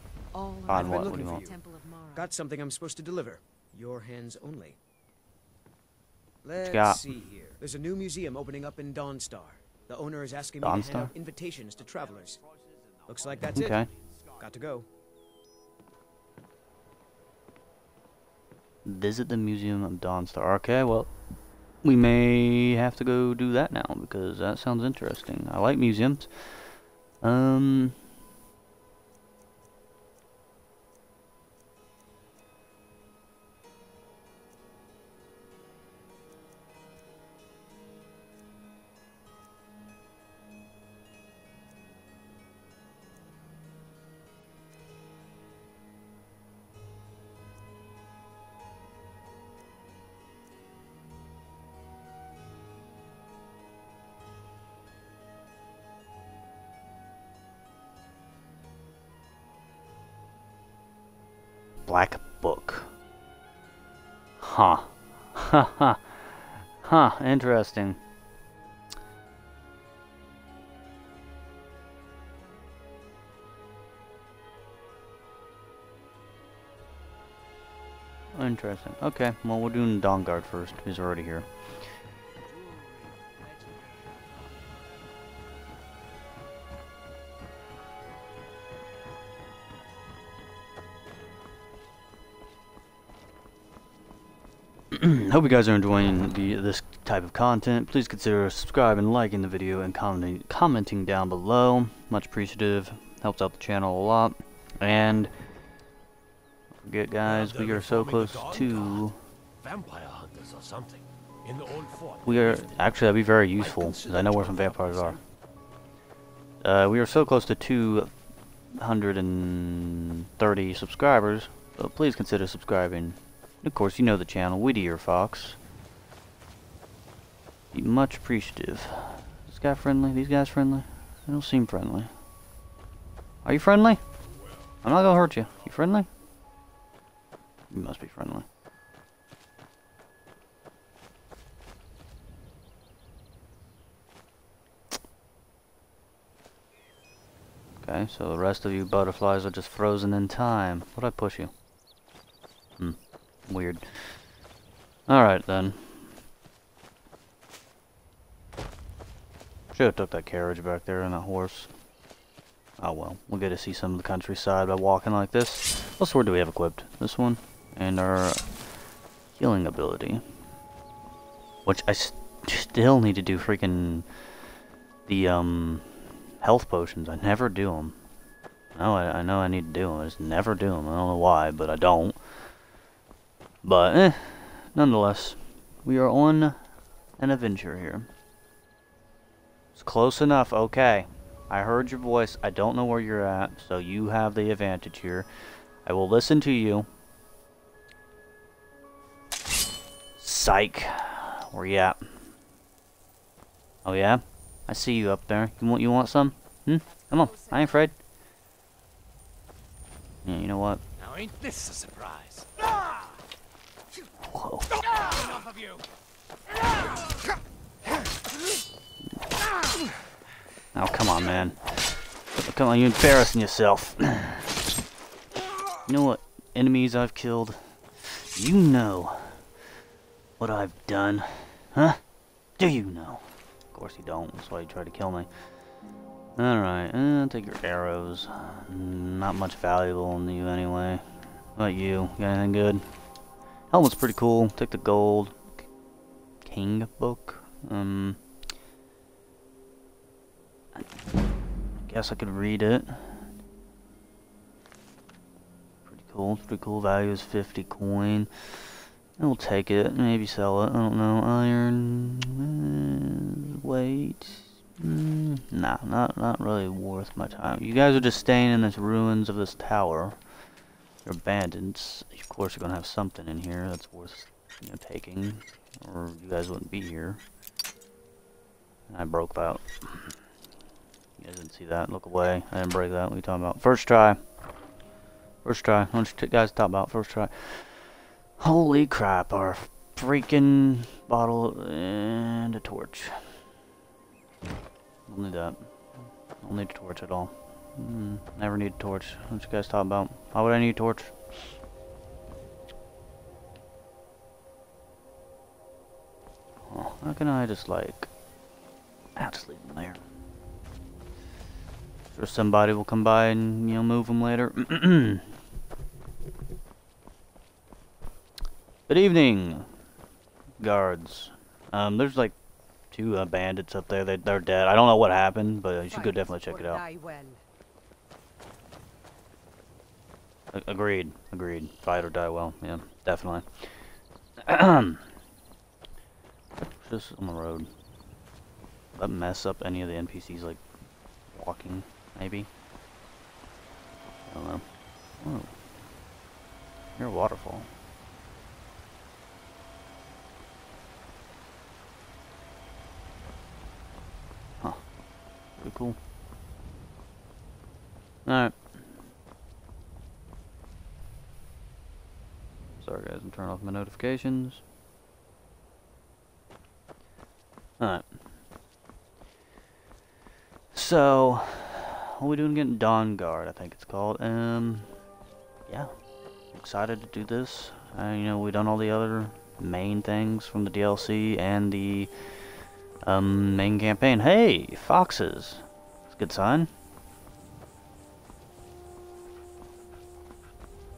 All On around what? the What do you want? Temple of Mara. Got something I'm supposed to deliver. Your hands only. Let's got? see here. There's a new museum opening up in Dawnstar. The owner is asking me to hand Dawnstar? out invitations to travelers. Looks like that's Okay. it. Got to go. Visit the Museum of Dawnstar. Okay, well, we may have to go do that now because that sounds interesting. I like museums. Um. Interesting. Interesting. Okay, well we're doing Dawnguard first. He's already here. Hope you guys are enjoying the this type of content. Please consider subscribing, liking the video, and commenting commenting down below. Much appreciative. Helps out the channel a lot. And forget guys, we are so close to Vampire hunters or something. In the old fort. we are actually that'd be very useful because I know where some vampires are. Uh, we are so close to 230 subscribers, so please consider subscribing. And of course, you know the channel, Weedierfox. Be much appreciative. This guy friendly? These guys friendly? They don't seem friendly. Are you friendly? I'm not gonna hurt you. You friendly? You must be friendly. Okay, so the rest of you butterflies are just frozen in time. What'd I push you? Hmm. Weird. Alright then. Should've took that carriage back there and that horse. Oh well, we'll get to see some of the countryside by walking like this. What sword do we have equipped? This one? And our healing ability. Which I st still need to do freaking the um health potions. I never do them. No, I, I know I need to do them. I just never do them. I don't know why, but I don't. But, eh, nonetheless, we are on an adventure here. It's close enough, okay. I heard your voice. I don't know where you're at, so you have the advantage here. I will listen to you. Psych. Where you at? Oh yeah? I see you up there. You want you want some? Hmm? Come on. I ain't afraid. Yeah, you know what? Now ain't this a surprise? Whoa. Enough of you! Oh, come on, man. Come on, you're embarrassing yourself. you know what enemies I've killed? You know what I've done. Huh? Do you know? Of course you don't. That's why you tried to kill me. Alright, uh, take your arrows. Not much valuable in you anyway. What about you? Got anything good? Helmet's pretty cool. Take the gold. King book. Um... I guess I could read it. Pretty cool. Pretty cool. Value is 50 coin. I'll take it. Maybe sell it. I don't know. Iron. Uh, weight. Mm, nah, not not really worth my time. You guys are just staying in this ruins of this tower. You're abandoned. Of course, you're gonna have something in here that's worth you know, taking, or you guys wouldn't be here. And I broke that. Guys didn't see that. Look away. I didn't break that. What are you talking about? First try. First try. What you guys talk about? First try. Holy crap. Our freaking bottle and a torch. Don't need that. Don't need a torch at all. Mm, never need a torch. What you guys talk about? Why would I need a torch? How can I just like... I'll just leave them there. Sure somebody will come by and, you know, move them later. Good evening, guards. Um, there's like two uh, bandits up there. They, they're dead. I don't know what happened, but you should go definitely check it out. A- agreed. Agreed. Fight or die well. Yeah, definitely. Just on the road. That mess up any of the NPCs like walking, maybe? I don't know. Oh. You're a waterfall. Huh. Pretty cool. Alright. Sorry guys, I'm turning off my notifications. Alright. So, what are we doing again? Dawnguard, I think it's called. Um, yeah. Excited to do this. Uh, you know, we've done all the other main things from the DLC and the um, main campaign. Hey, foxes. That's a good sign.